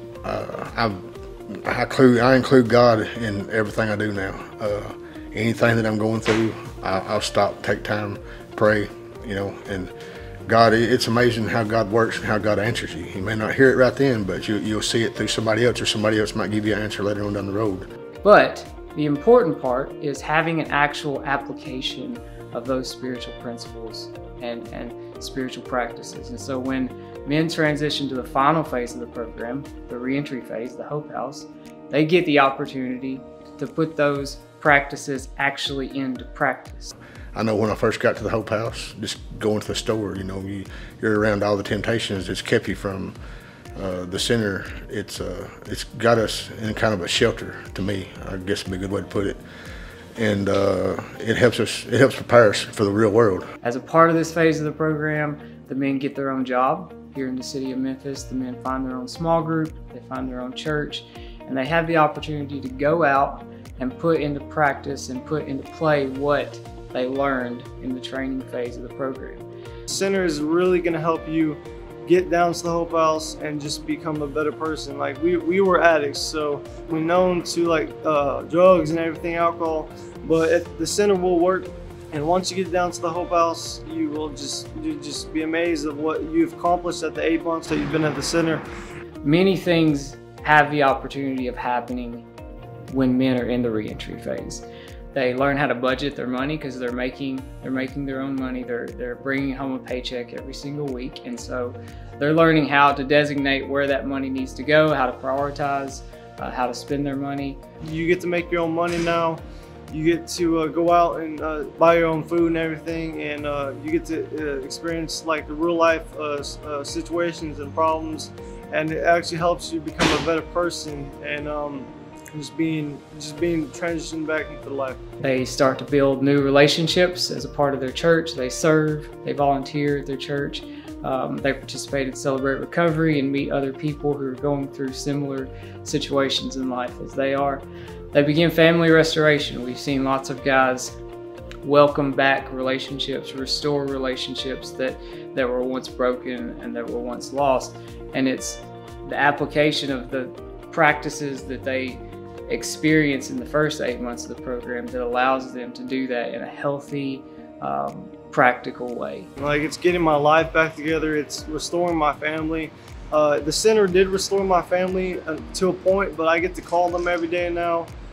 uh, I've, I, include, I include God in everything I do now. Uh, anything that I'm going through, I'll, I'll stop, take time, pray, you know, and God, it's amazing how God works and how God answers you. You may not hear it right then, but you, you'll see it through somebody else, or somebody else might give you an answer later on down the road. But the important part is having an actual application of those spiritual principles and, and spiritual practices. And so when men transition to the final phase of the program, the reentry phase, the Hope House, they get the opportunity to put those practices actually into practice. I know when I first got to the Hope House, just going to the store, you know, you, you're around all the temptations that's kept you from uh, the center. It's uh, it's got us in kind of a shelter to me. I guess would be a good way to put it. And uh, it helps us. It helps prepare us for the real world. As a part of this phase of the program, the men get their own job here in the city of Memphis. The men find their own small group. They find their own church, and they have the opportunity to go out and put into practice and put into play what they learned in the training phase of the program. Center is really going to help you get down to the Hope House and just become a better person. Like we, we were addicts, so we're known to like uh, drugs and everything, alcohol, but the center will work. And once you get down to the Hope House, you will just you just be amazed of what you've accomplished at the eight months that you've been at the center. Many things have the opportunity of happening when men are in the reentry phase. They learn how to budget their money because they're making they're making their own money. They're they're bringing home a paycheck every single week, and so they're learning how to designate where that money needs to go, how to prioritize, uh, how to spend their money. You get to make your own money now. You get to uh, go out and uh, buy your own food and everything, and uh, you get to uh, experience like the real life uh, situations and problems, and it actually helps you become a better person and. Um, just being just being transitioned back into life. They start to build new relationships as a part of their church. They serve, they volunteer at their church. Um, they participate in Celebrate Recovery and meet other people who are going through similar situations in life as they are. They begin family restoration. We've seen lots of guys welcome back relationships, restore relationships that, that were once broken and that were once lost. And it's the application of the practices that they experience in the first eight months of the program that allows them to do that in a healthy, um, practical way. Like it's getting my life back together, it's restoring my family. Uh, the center did restore my family uh, to a point, but I get to call them every day now.